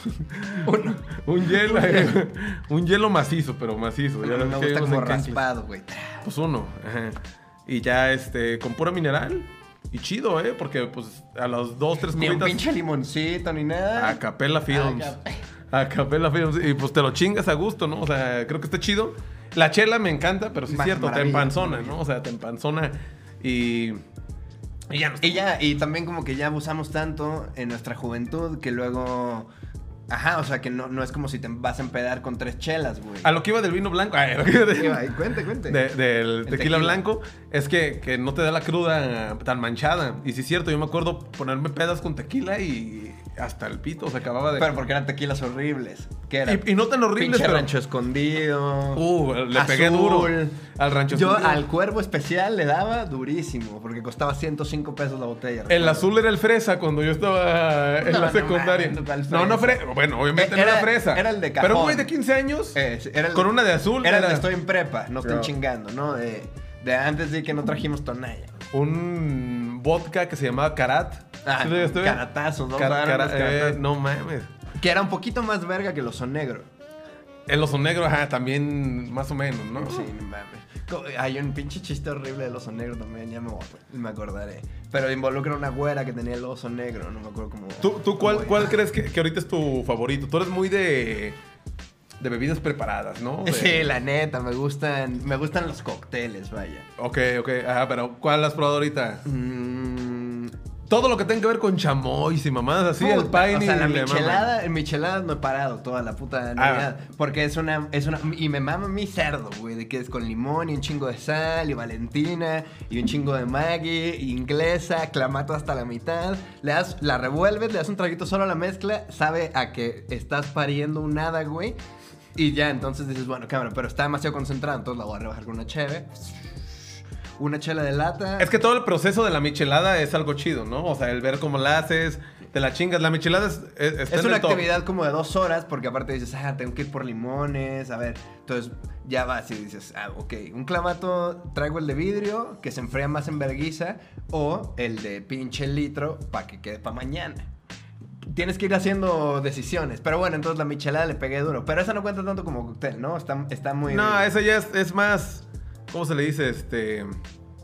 un, hielo, eh, un hielo macizo, pero macizo. ya ves me Pues gusta que vimos como en Cancún. raspado, güey. Pues uno. ajá. Y ya, este, con puro mineral. Y chido, ¿eh? Porque, pues, a las dos, tres Ni un cubitas- pinche limoncito ni nada. a Capella Films. A Capella Films. Y pues te lo chingas a gusto, ¿no? O sea, creo que está chido. La chela me encanta, pero sí es Ma- cierto, te maravilla, empanzona, maravilla. ¿no? O sea, te empanzona y. Y ya no está. Y ya, y también como que ya abusamos tanto en nuestra juventud que luego. Ajá, o sea que no, no es como si te vas a empedar con tres chelas, güey. A lo que iba del vino blanco. ay, a lo que iba de- Iba, y Cuente, cuente. de- del tequila, tequila. blanco es que, que no te da la cruda tan manchada. Y sí es cierto, yo me acuerdo ponerme pedas con tequila y hasta el pito, se acababa de... Pero porque eran tequilas horribles. Que era y, y no tan horrible, pinche pero... rancho escondido. Uh, le pegué azul. duro al rancho. Yo Escondido. al cuervo especial le daba durísimo, porque costaba 105 pesos la botella. El recuerdo. azul era el fresa cuando yo estaba en No, la no secundaria. mames, ¿cuál No, no, fresa? Eh, fresa. Bueno, obviamente no Era- era fresa. era el de Pero cajón. un güey de 15 años, Eh, era el- con una de azul, Era, el era- de estoy en prepa, no estén Bro. chingando, ¿no? De, de antes de que no trajimos tonalla. un vodka que se llamaba Karat. Ah, ¿Sí lo llegaste a ver? caratazos, ¿no? Cara- Daban cara- unos caratazos. eh, no mames. Que era un poquito más verga que el oso negro. El oso negro, ajá, también más o menos, ¿no? Sí, no mames. Co- Hay un pinche chiste horrible del oso negro también, ya me, voy a- me acordaré. Pero involucra una güera que tenía el oso negro, no me acuerdo cómo. ¿Tú, tú cuál, cómo cuál era. crees que, que ahorita es tu favorito? Tú eres muy de, de bebidas preparadas, ¿no? De- Sí, la neta, me gustan, me gustan los cócteles, vaya. Ok, ok, ajá, pero ¿cuál has probado ahorita? Mm, Todo lo que tenga que ver con chamoy y mamadas así, el puta, pine o sea, la y le Ah. maman. michelada, en michelada no he parado toda la puta Navidad. Porque es una, es una, y me mama mi cerdo, güey, de que es con limón y un chingo de sal y valentina y un chingo de Maggie, inglesa, clamato hasta la mitad. Le das, la revuelves, le das un traguito solo a la mezcla, sabe a que estás pariendo un hada, güey. Y ya, entonces dices, bueno, cámara, pero está demasiado concentrado, entonces la voy a rebajar con una cheve. Una chela de lata. Es que todo el proceso de la michelada es algo chido, ¿no? O sea, el ver cómo la haces, te la chingas. La michelada es, es- está Es en una el top. actividad como de dos horas, porque aparte dices, ah, tengo que ir por limones, a ver. Entonces ya vas y dices, ah, ok, un clamato traigo el de vidrio, que se enfría más en verguiza, o el de pinche litro, para que quede para mañana. Tienes que ir haciendo decisiones. Pero bueno, entonces la michelada le pegué duro. Pero esa no cuenta tanto como cóctel, ¿no? Está, está muy... No, esa ya es, es más. ¿Cómo se le dice? Este.